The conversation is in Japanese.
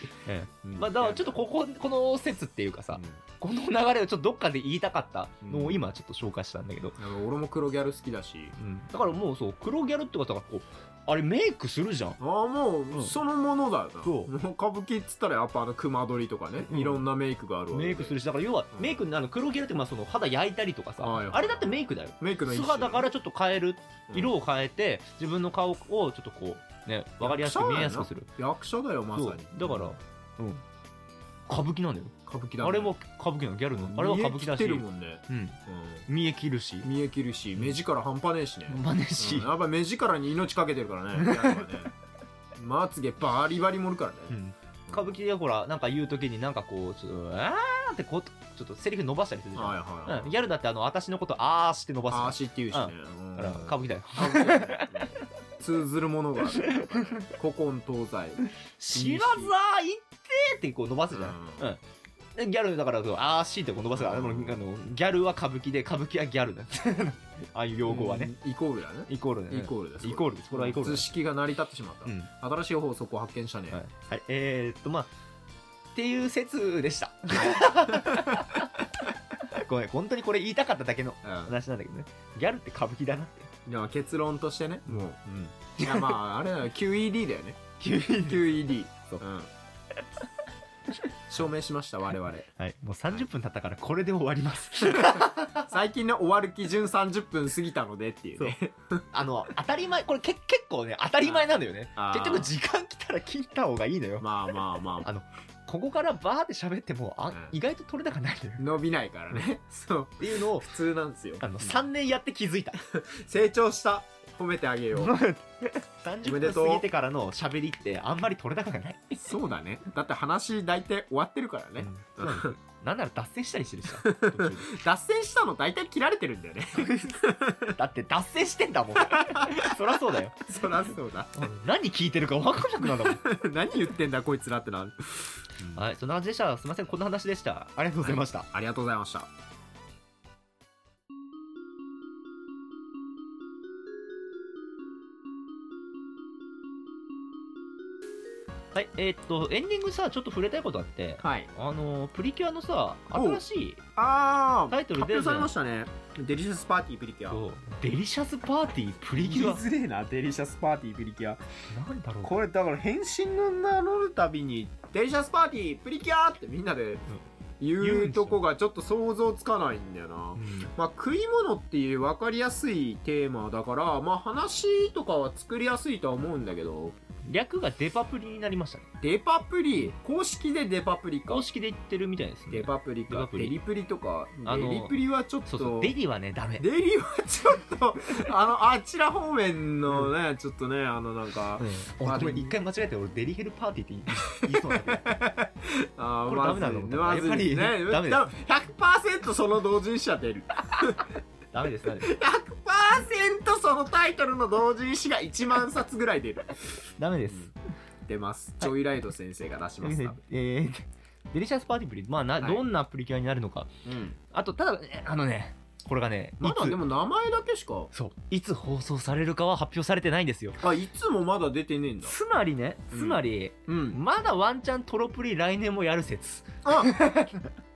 ええまあだからちょっとここ、この説っていうかさ、うこの流れをちょっとどっかで言いたかったのを今ちょっと紹介したんだけど、んなんか俺も黒ギャル好きだし。うんだからもうそう、黒ギャルってことはこう、あれメイクするじゃん。ああ、もうんう、そのものだよな。そうもう歌舞伎っつったらやっぱあの熊取りとかね、うんいろんなメイクがあるわけでメイクするし、だから要はうんメイクのあの黒ギャルってまあその肌焼いたりとかさ、はいあれだってメイクだよ。メイクの一素種肌からちょっと変える、うん色を変えて、自分の顔をちょっとこう、ね、わかりやすく見えやすくする。役者だよ、まそうさに。だから、うん、歌舞伎なんだよ。歌舞伎だ、ね。あれも歌舞伎なの、ギャルの。あれは歌舞伎だ見え切ってるし、もんね。うん、見え切るし、見え切るし、目力半端ねえしね。真似し、うんやっぱ目力に命かけてるから ね。やっぱねまつげバリバリ盛るからね。うん歌舞伎でほら、なんか言うときになんかこう、ちょっと、あーってこう、ちょっとセリフ伸ばしたりするじゃん。はいはいはい。うん、ギャルだってあの、私のことあーして伸ばすあか足っていうしね。うんら。だから、歌舞伎だよ。歌舞伎だよね 通ずるものがある。古今東西。知らざーいってーってこう伸ばすじゃん。うんでギャルだから、そうあーしーってこう伸ばすから、でもあの、ギャルは歌舞伎で、歌舞伎はギャルだ。 ああいう用語はね。うん。イコールだね。イコールだね。イコールです。イコールですこれはイコールだ図式が成り立ってしまっうん。た。新しい法則を発見したねは。い。はい、えー、っと、まあ、っていう説で した。ごめん、本当にこれ言いたかっただけのうん話なんだけどね。ギャルって歌舞伎だなって。いや結論としてね。もう。うん。いやまあ、あれだよ。QED だよね。急に QED。そううん。証明しました、我々。はい、もう30分経ったからこれで終わります。最近の終わる基準30分過ぎたのでっていうね。 あの、当たり前、これけ結構ね、当たり前なんだよねあ。ー結局時間来たら切った方がいいのよ。まあまあまあ。ここからバーって喋っても、あ、うん意外と取れ高ないのよ。伸びないからね。そう。っていうのを、普通なんですよ。あの、3年やって気づいた。成長した。褒めて あげよう。おめ30で分とう過ぎてからの喋りってあんまり取れ高がない。そうだね。だって話大体終わってるからね。うんそうなんですよ なんなら脱線したりしてる しさ途中で脱線したの大体切られてるんだよね。 だって脱線してんだ もんそりゃそうだよそらそうだ。 何聞いてるか分かんなくなるんだもん何言ってんだこいつらってなる。はいそんな感じでしたすいませんこんな話でしたありがとうございました、ありがとうございました。はい、えーっと、エンディングさ、ちょっと触れたいことあって、はい。あのー、プリキュアのさ、おう新しい、ああ、タイトル発出る表じゃさんれましたね。デリシャスパーティープリキュア。そうデリシャスパーティープリキュア、づれえな、デリシャスパーティープリキュア。なんだろう、これだから変身の名乗るたびに、デリシャスパーティープリキュアってみんなで言う言んですうよとこがちょっと想像つかないんだよなう。んまあ、食い物っていう分かりやすいテーマだから、まあ、話とかは作りやすいとは思うんだけど略がデパプリになりましたね。デパプリ公式でデパプリか公式で言ってるみたいですね。デパプリデパかプデリリプリとかあデのリプリはちょっそうそとう、デリはね、ダメ。デリはちょっとあのあちら方面のねちょっとねあのなんかうん、俺、ごめん一回間違えて、俺、デリヘルパーティーって言い言いそうになって。あーこれダメなのまずいまずいやっぱねりダメですだ100%その同人誌は出るダメです、ダメ です。 100%そのタイトルの同人誌が1万冊ぐらい出るダメです。出ますジョイライド先生が出します多分えーデリシャスパーティープリ、まあな、はいどんなプリキュアになるのか。うんあと、ただ、えあのね、これがね、まだいつでも名前だけしか。そう、いつ放送されるかは発表されてないんですよ。あ、いつもまだ出てねえんだ。つまりね、うんつまり、うん。まだワンチャントロプリ来年もやる説。あ